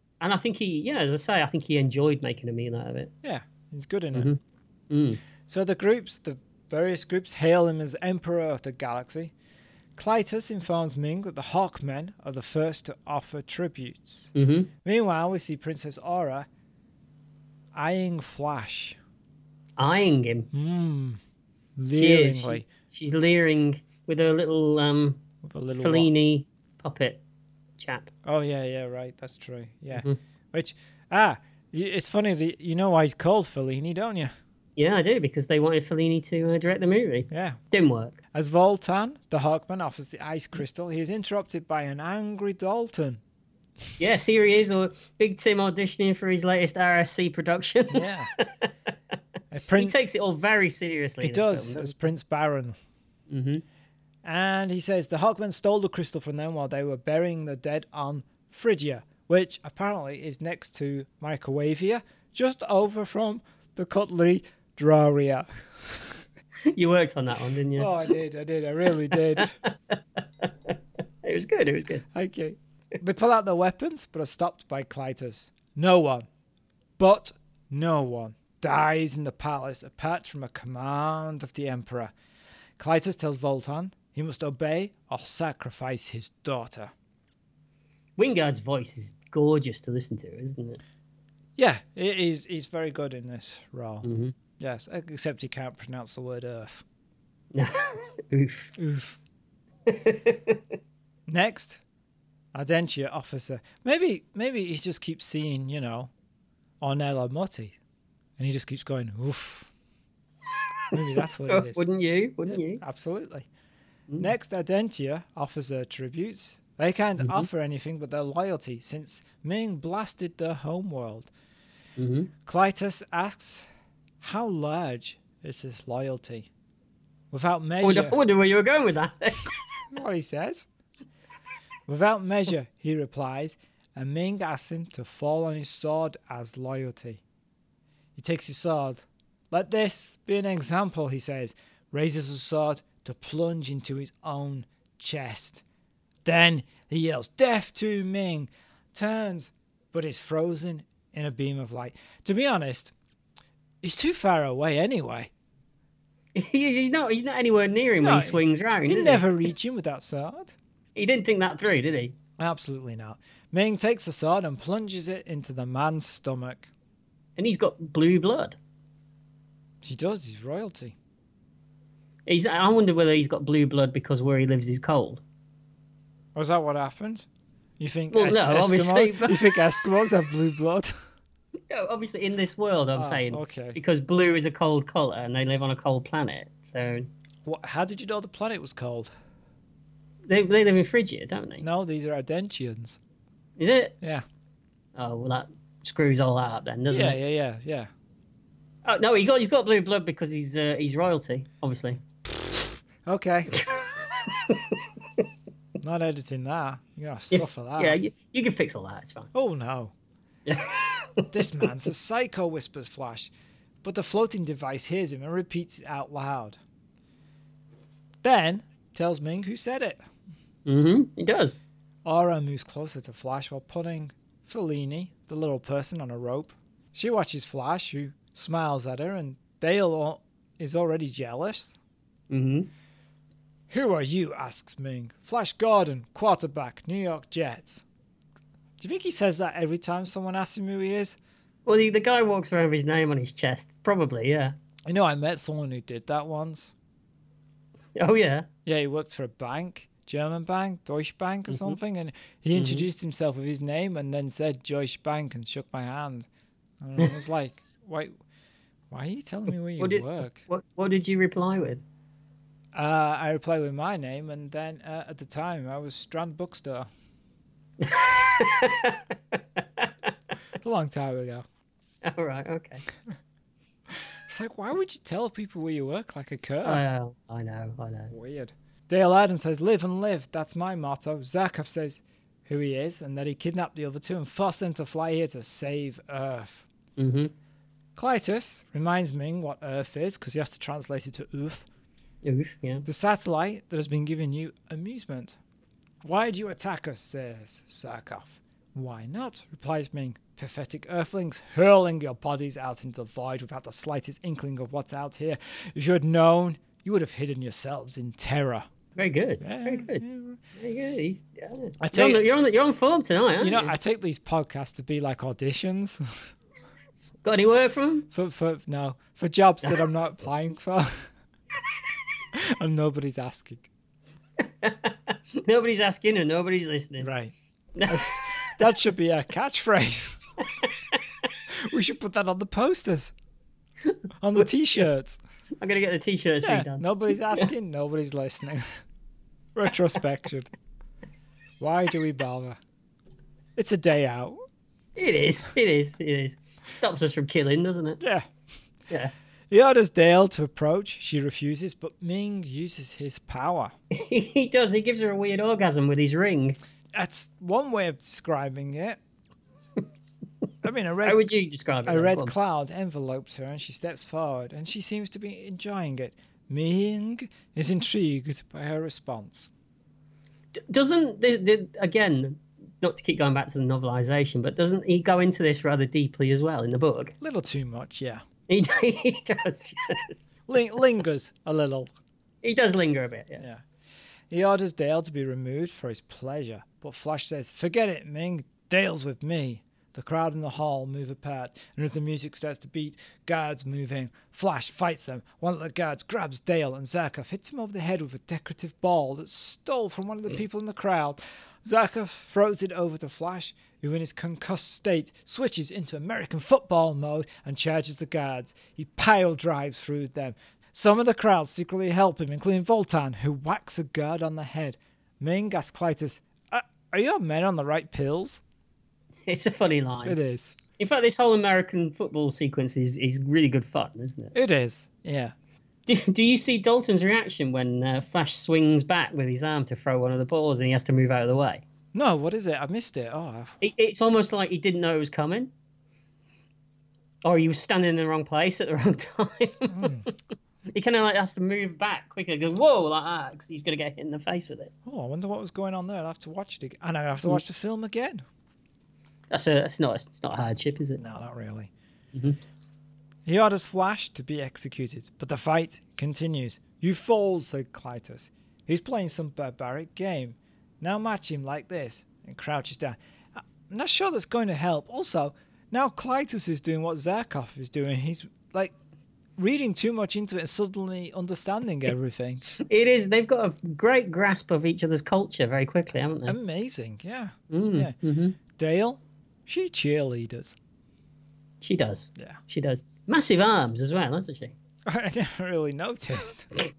And I think he, yeah, as I say, I think he enjoyed making a meal out of it. Yeah, he's good in it. So the groups, the various groups, hail him as Emperor of the Galaxy. Clytus informs Ming that the Hawkmen are the first to offer tributes. Mhm. Meanwhile, we see Princess Aura eyeing Flash Eyeing him. She is. leeringly She- she's leering with her little um, with a little. wa- Fellini puppet chap. Oh yeah, yeah, right. That's true. Yeah, which ah, y- it's funny that you know why he's called Fellini, don't you? Yeah, I do because they wanted Fellini to uh, direct the movie. Yeah, Didn't work. As Voltan, the Hawkman, offers the ice crystal, he is interrupted by an angry Dalton. Yes, here he is, or Big Tim auditioning for his latest RSC production. Yeah. A he prin- takes it all very seriously. he this does, film. as Prince Baron. Mm-hmm. And he says the Hawkmen stole the crystal from them while they were burying the dead on Phrygia, which apparently is next to Microwavia, just over from the Cutlery Draria. You worked on that one, didn't you? Oh, I did, I did, I really did. It was good. It was good. Okay. They pull out their weapons, but are stopped by Clytus. No one, but no one, dies in the palace apart from a command of the Emperor. Clytus tells Voltan he must obey or sacrifice his daughter. Wingard's voice is gorgeous to listen to, isn't it? Yeah, he- he's, he's very good in this role. Yes, except he can't pronounce the word earth. Oof. Oof. Next, Ardentia officer. Maybe maybe he just keeps seeing, you know, Ornella Motti. And he just keeps going, oof. Maybe that's what it is. Wouldn't you? Wouldn't you? Absolutely. Next, Ardentia offers their tributes. They can't offer anything but their loyalty since Ming blasted their homeworld. Clytus asks, How large is this loyalty? Without I wonder, measure. I wonder where you were going with that. what he says. Without measure, he replies, and Ming asks him to fall on his sword as loyalty. He takes his sword. Let this be an example, he says, raises the sword to plunge into his own chest. Then he yells, Death to Ming! turns, but is frozen in a beam of light. To be honest, he's too far away anyway. He- he's not. He's not anywhere near him No, when he swings round. He'd is never reach him with that sword. He? he didn't think that through, did he? Absolutely not. Ming takes the sword and plunges it into the man's stomach. And he's got blue blood. He does, he's royalty. He's. I wonder whether he's got blue blood because where he lives is cold. Was that what happened? You think Well, Es- no, obviously, Eskimo- but- you think Eskimos have blue blood? No, Oh, obviously in this world, I'm Ah, saying. okay. Because blue is a cold color, and they live on a cold planet, so What, how did you know the planet was cold? they they live in Phrygia, don't they? No, these are Ardentians. Is it? Yeah, Oh, well, that screws all that up then, doesn't yeah, it? yeah, yeah, yeah. Oh no, he got he's got blue blood because he's uh, he's royalty, obviously. Okay. not editing that. You're gonna suffer that. Yeah, you, you can fix all that. It's fine. Oh no. this man's a psycho, whispers Flash, but the floating device hears him and repeats it out loud. Then tells Ming who said it. Mm-hmm. He does. Aura moves closer to Flash while putting Fellini, the little person, on a rope. She watches Flash, who smiles at her, and Dale al- is already jealous. Mm-hmm. Who are you? asks Ming. Flash Gordon, quarterback, New York Jets. Do you think he says that every time someone asks him who he is? Well, the, the guy walks around with his name on his chest, probably. Yeah. I know I met someone who did that once. Oh yeah. Yeah, he worked for a bank, German bank, Deutsche Bank or Mm-hmm. something, and he introduced himself with his name and then said Deutsche Bank and shook my hand. And I was like, why, why are you telling me where you What did work? what What did you reply with? Uh, I replied with my name, and then uh, at the time I was Strand Bookstore. It's a long time ago. All right. Okay. It's like, why would you tell people where you work like a cur? Oh, I know. I know. Weird. Dale Arden says, Live and live. That's my motto. Zarkov says who he is and that he kidnapped the other two and forced them to fly here to save Earth. Mm-hmm. Clytus reminds Ming what Earth is because he has to translate it to Oof, Oof. Yeah. the satellite that has been giving you amusement. Why do you attack us? says Zarkov. Why not? replies Ming. Pathetic earthlings hurling your bodies out into the void without the slightest inkling of what's out here. If you had known, you would have hidden yourselves in terror. Very good. Very good. Very good. He's, yeah. I tell you're, you- on the, you're, on the, you're on form tonight, aren't You you? know, I take these podcasts to be like auditions Got any word from him? for for no for jobs that I'm not applying for, and nobody's asking. Nobody's asking and nobody's listening. Right, That's- that should be a catchphrase. we should put that on the posters, on the t-shirts. I'm gonna get the t-shirt Yeah, thing done. nobody's asking, nobody's listening. Retrospection. Why do we bother? It's a day out. It is. It is. It is. Stops us from killing, doesn't it? Yeah. Yeah. He orders Dale to approach. She refuses, but Ming uses his power. he does. He gives her a weird orgasm with his ring. That's one way of describing it. mean, a red How would you describe it? A then? red Go on. cloud envelopes her and she steps forward and she seems to be enjoying it. Ming is intrigued by her response. D- doesn't the, the, again, not to keep going back to the novelization, but doesn't he go into this rather deeply as well in the book? Little too much, yeah. He, he does, yes. Ling- lingers a little. He does linger a bit. Yeah. He orders Dale to be removed for his pleasure, but Flash says, Forget it, Ming. Dale's with me. The crowd in the hall move apart, and as the music starts to beat, guards move in. Flash fights them. One of the guards grabs Dale, and Zarkov hits him over the head with a decorative ball that stole from one of the people in the crowd. Zarkov throws it over to Flash, who in his concussed state switches into American football mode and charges the guards. He pile drives through them. Some of the crowd secretly help him, including Voltan, who whacks a guard on the head. Ming asks Clytus, "Are- "Uh, Are your men on the right pills? It's a funny line. It is. In fact, this whole American football sequence is, is really good fun, isn't it? It is. Yeah. Do, do you see Dalton's reaction when uh, Flash swings back with his arm to throw one of the balls and he has to move out of the way? No, what is it? I missed it. Oh, I- It, it's almost like he didn't know it was coming. Or he was standing in the wrong place at the wrong time. Hmm. he kind of like has to move back quickly. Go whoa like that 'cause he's gonna get hit in the face with it. oh I wonder what was going on there. I'll have to watch it again. And I'll have to watch the film again. That's a that's not it's not a hardship, is it? No, not really. He orders Flash to be executed, but the fight continues. You fool, said Clytus. He's playing some barbaric game. Now match him like this, and crouches down. I- I'm not sure that's going to help. Also, now Clytus is doing what Zarkov is doing. He's like reading too much into it and suddenly understanding everything. It is. They've got a great grasp of each other's culture very quickly, haven't they? Amazing, yeah. yeah. Dale, she cheerleaders. she does. Yeah. She does. Massive arms as well, hasn't she? I never really noticed.